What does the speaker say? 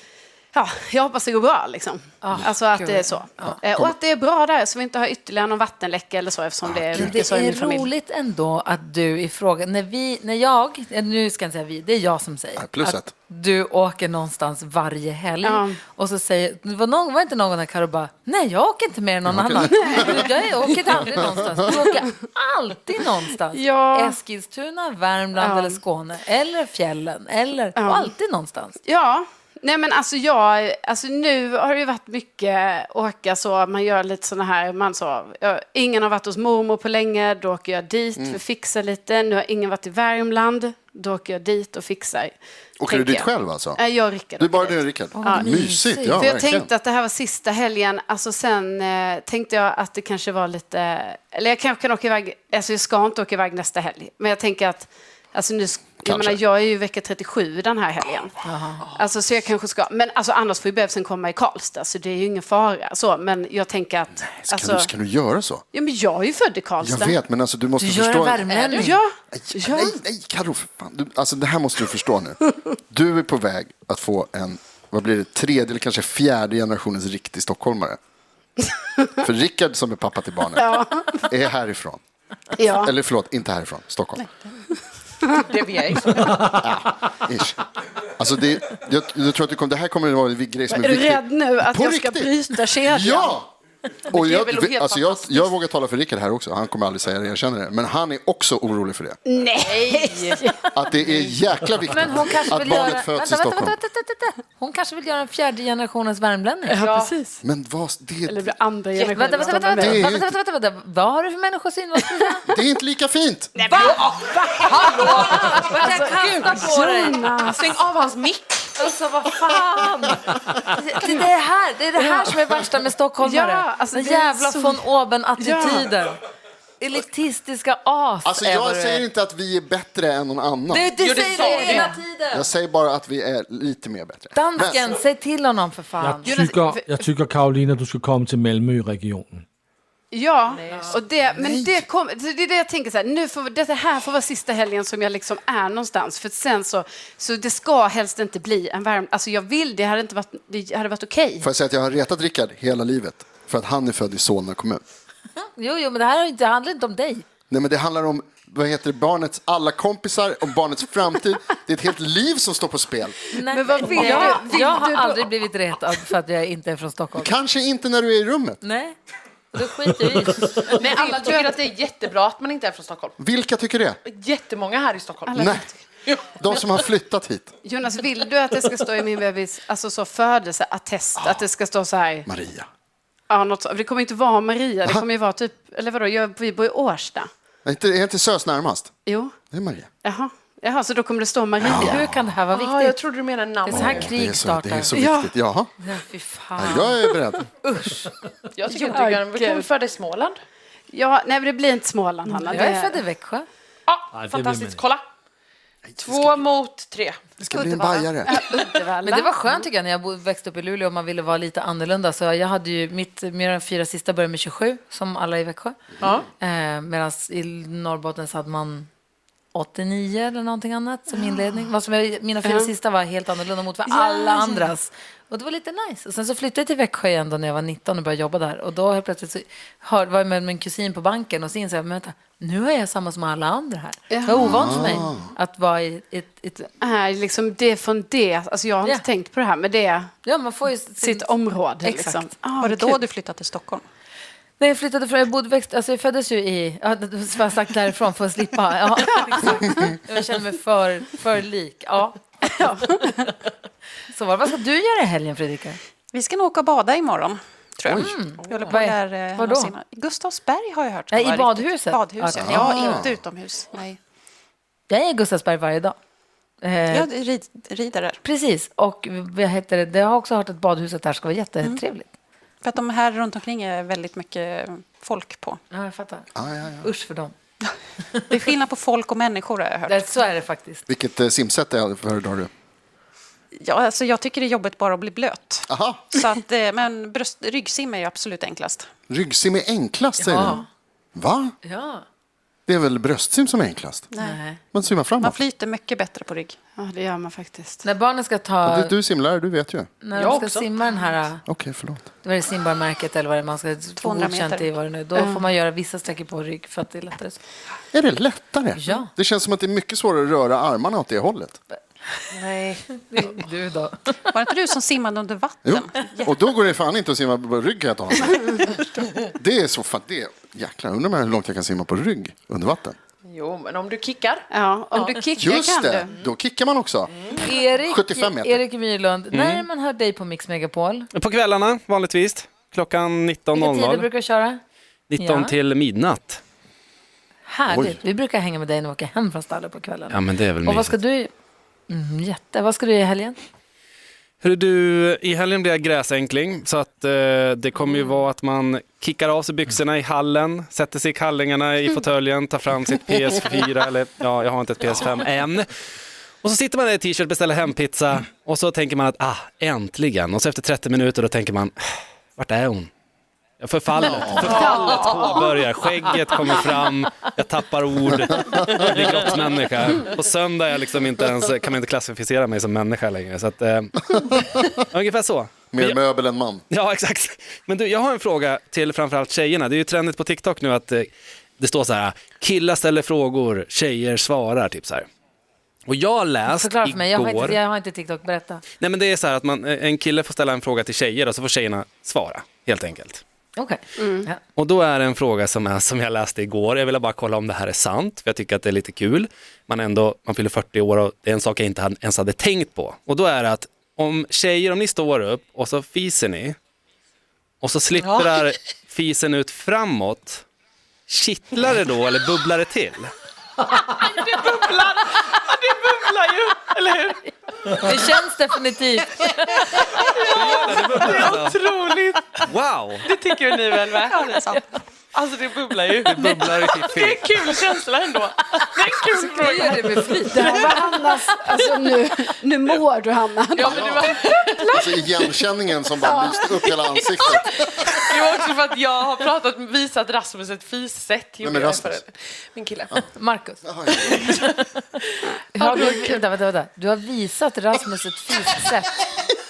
Ja, jag hoppas det går bra. Liksom. alltså att Ah, kul. det är så. Eh, Och att det är bra där, så vi inte har ytterligare någon vattenläcka eller så, eftersom Eh, det är kul. mycket Eh, Det så i är min familj. roligt ändå att du ifråga... När vi, när jag, eh, nu ska jag inte säga vi, det är jag som säger. Ja, plus att ett. du åker någonstans varje helg. Ja. Och så säger, det var, någon, var inte någon gång när Karo bara, nej jag åker inte med någon annan. Jag åker aldrig någonstans. Du åker alltid någonstans. Ja. Eskilstuna, Värmland eller Skåne. Eller fjällen. Eller, och alltid någonstans. Ja. Nej men alltså jag, alltså nu har det ju varit mycket åka så, man gör lite sådana här, man så, jag, ingen har varit hos mormor på länge, då åker jag dit Mm. för att fixa lite, nu har ingen varit i Värmland, då åker jag dit och fixar. Åker du tänker dit jag. Eh, själv alltså? Nej, jag och Rickard Du är bara åker dit. du och Rickard? vad Mysigt, mysigt. ja För jag verkligen. tänkte att det här var sista helgen, alltså sen eh, tänkte jag att det kanske var lite, eller jag kanske kan åka iväg, alltså jag ska inte åka iväg nästa helg, men jag tänker att, alltså nu, sk- jag Kanske. menar jag är ju vecka 37 den här helgen. Alltså så jag kanske ska, men alltså annars får ju bebisen komma i Karlstad, så det är ju ingen fara så, men jag tänker att, Ska, alltså, du, ska du göra så? ja men jag är ju född i Karlstad. Jag vet, men alltså du måste Du gör förstå. en värmlänning. Ja, Nej, ja. nej, nej, Karo, för fan. Du, alltså det här måste du förstå nu. Du är på väg att få en, vad blir det, tredje eller kanske fjärde generationens riktig stockholmare. För Rickard som är pappa till barnet är härifrån. Ja. Eller förlåt, inte härifrån, Stockholm. Det vi är. Ish. Alltså det, jag, jag tror att det, kommer, det här kommer att vara en grej som är, Är du viktig. rädd nu att På jag ska riktigt? bryta kedjan? Ja! Och Det är väl jag, helt alltså jag, fantastiskt. jag vågar tala för Rickard här också, han kommer aldrig säga det, jag känner det. Men han är också orolig för det. Nej. Att det är jäkla viktigt Men hon kanske att vill barnet göra... föds Vänta, i vänta, Stockholm. vänta, vänta, vänta. Hon kanske vill göra en fjärde generationens värmlänning. Ja, precis. Men vad, det, Eller det blir andra Vänta, vänta, vänta, generationen som är vänta, med. Det är vänta, ju- vänta, vänta, vänta. Vad har du för människosyn? Vad ska du säga? det är inte lika fint! Va? Hallå! Vad ska jag kasta på dig? Jonas. Stäng av hans mick. Alltså vad fan! Det, det, är det, här, det är det här som är värsta med stockholmare. Ja, alltså, Den det är jävla så- von oben-attityden. Elitistiska as Alltså är vad jag du är. säger inte att vi är bättre än någon annan. eh, Du, du Jo, det säger sa det vi. hela tiden! Jag säger bara att vi är lite mer bättre. Dansken, Men- säg till honom för fan. Jeg tykker, jeg tykker, Karolina, du skal komme til Malmø i regionen. Ja, och det, men det, kom, det är det jag tänker så här, nu får, det här får vara sista helgen som jag liksom är någonstans. För sen så, så det ska helst inte bli en värme. Alltså jag vill, det hade inte varit, det hade varit okej. Får jag säga att jag har retat Rickard hela livet för att han är född i Solna kommun. Jo, jo, men det här har inte- handlar inte om dig. Nej men det handlar om, vad heter det, barnets alla kompisar, om barnets framtid. Det är ett helt liv som står på spel. Nej, Men vad nej. vill du? jag, Vill jag har du då- aldrig blivit retad för att jag inte är från Stockholm. Kanske inte när du är i rummet. Nej, då skiter jag i. Men alla tycker att det är jättebra att man inte är från Stockholm. Vilka tycker det? Jättemånga här i Stockholm. Nej, de som har flyttat hit. Jonas, vill du att det ska stå i min bebis alltså så födelseattest? Att det ska stå så här, Maria. ja, något, så- det kommer inte vara Maria, det kommer ju vara typ, eller vadå, jag, vi bor i Årsta. Är inte, är inte SÖS närmast? Jo, Det är Maria. jaha, jaha så då kommer det stå Maria. Hur kan det här vara Ja, jag viktigt? trodde du menade Det namn. är så här Det är krig så, det är startar. så Ja. viktigt. Jaha, Nej, Fy fan. jag är beredd. Jag tycker inte du gör det. Vi kan väl föda i Småland? Ja, nej men det blir inte Småland, Hanna. Jag Det- är född i Växjö. Nej, Ja, det blir man- fantastiskt. Kolla. Två mot tre. Det ska bli en bajare. Uddevalla. Men det var skönt tycker jag när jag bo- växte upp i Luleå och man ville vara lite annorlunda. Så jag hade ju mitt, mina fyra sista började med 27 som alla i Växjö. Ja. Eh, Medan i Norrbotten så hade man 89 eller någonting annat som inledning. Vad som jag, mina fyra sista var helt annorlunda mot vad alla andras. Och det var lite nice. Och sen så flyttade jag till Växjö igen då när jag var 19 och började jobba där. Och då helt plötsligt så hör, var jag med min kusin på banken och så insåg jag, men vänta, nu är jag samma som alla andra här. Det var ovant för mig att vara i ett... ett är liksom det från det. Alltså jag har inte Ja. tänkt på det här, men det är ja, man får ju sin- sitt område. Exakt. Liksom. Ah, Var det kul. då du flyttade till Stockholm? Nej, jag flyttade från, jag bodde, växt, alltså jag föddes ju i, ja, det var jag sagt därifrån för att slippa. Ja, exakt. jag känner mig för, för lik. Ja. Så var det. Vad ska du göra i helgen, Fredrika? Vi ska nog åka och bada imorgon, tror jag. Mm. Vi håller på Vad är- där, eh, var då? någonsin. Gustavsberg har jag hört. ska Nej, i vara riktigt- badhuset? Badhuset, Ah. ja. Inte utomhus. Nej. Jag är i Gustavsberg varje dag. Eh, Jag rid, rider där. Precis, och vad heter det? jag har också hört att badhuset här Mm. ska vara jättetrevligt. För att de här runt omkring är väldigt mycket eh, folk på. Ja, jag fattar. Ja, ja, ja. Usch för dem. Det är skillnad på folk och människor har jag hört. Det, så är det faktiskt. Vilket eh, simsätt är- föredrar du? Ja, alltså, jag tycker det är jobbigt bara att bli blöt. Aha, Så att, eh, men bröst, ryggsim är ju absolut enklast. ryggsim är enklast säger Ja. du. Va? Ja. Det är väl bröstsim som är enklast? Nej. Man simmar Man framåt. flyter mycket bättre på rygg. Ja, det gör man faktiskt. När barnen ska ta, Du, du simlärare, du vet ju. Okej, när Jag de ska också. simma den här förlåt. vad är det simbarmärket eller vad det är man ska få 200 meter. godkänt i vad det nu är. Då får man göra vissa sträckor på rygg för att det är lättare. så. Är det lättare? Ja. Det känns som att det är mycket svårare att röra armarna åt det hållet. Nej. Du då? Var det inte du som simmade under Jo. vatten? Och då går det fan inte att simma på rygg kan jag ta. Det är så fan, det är, jäklar, undrar man hur långt jag kan simma på rygg under vatten. Jo, men om du kickar. Ja, om du kickar Just kan det, du. då kickar man också. Mm. Erik, 75 meter. Erik Myrlund, Mm. när man hör dig på Mix Megapol, På kvällarna vanligtvis. Klockan vilka tider 19.00. brukar du köra? 19 Ja. till midnatt. Härligt. Vi brukar hänga med dig när vi åker hem från stallet på kvällen. Ja, men det är väl Och vad mysigt. ska du... Mm, jätte. Vad ska du göra i helgen? Hörru du, i helgen blir jag gräsänkling så att eh, det kommer ju Mm. vara att man kickar av sig byxorna i hallen, sätter sig i kallingarna i fåtöljen, tar fram sitt PS4 eller ja, jag har inte ett PS5 än. Och så sitter man där i t-shirt, beställer hempizza och så tänker man att ah, äntligen. Och så efter 30 minuter då tänker man, "Äh, vart är hon? Jag förfallet, förfallet påbörjar, skägget kommer fram, jag tappar ord, jag blir grottmänniska. På söndag är jag liksom inte ens, kan man inte klassificera mig som människa längre. Så att, eh, ungefär så. Mer möbel än man. Ja, exakt. Men du, jag har en fråga till framförallt tjejerna. Det är ju trendigt på TikTok nu att eh, det står så här, killar ställer frågor, tjejer svarar, typ så här. Och jag har läst Förklara för mig, jag har, igår- inte, jag har inte TikTok, berätta. Nej men det är så här att man, eh, en kille får ställa en fråga till tjejer och så får tjejerna svara, helt enkelt. Okej. Ja. Och då är det en fråga som, är, som jag läste igår, jag ville bara kolla om det här är sant, för jag tycker att det är lite kul. Man, är ändå, man fyller 40 år och det är en sak jag inte hade, ens hade tänkt på. Och då är det att om tjejer, om ni står upp och så fiser ni, och så slittrar fisen ut framåt, kittlar det då eller bubblar det till? Det känns definitivt. Otroligt! Wow! Det tycker ju ni väl va? Ja, det är sant. Alltså det bubblar ju. Det bubblar i sitt Det är fil. en kul känsla ändå. Det är en kul Jag fråga. gör det med flit. Det här var Hannas, alltså nu, nu mår du Hanna. Ja, men det, var, Alltså igenkänningen som bara lyste upp hela ansiktet. det var också för att jag har pratat, visat Rasmus ett fissätt. gjorde men jag Rasmus? förut. Min kille. Marcus, Jaha, ja. har du, vänta, vänta, vänta. du har visat Rasmus ett fissätt.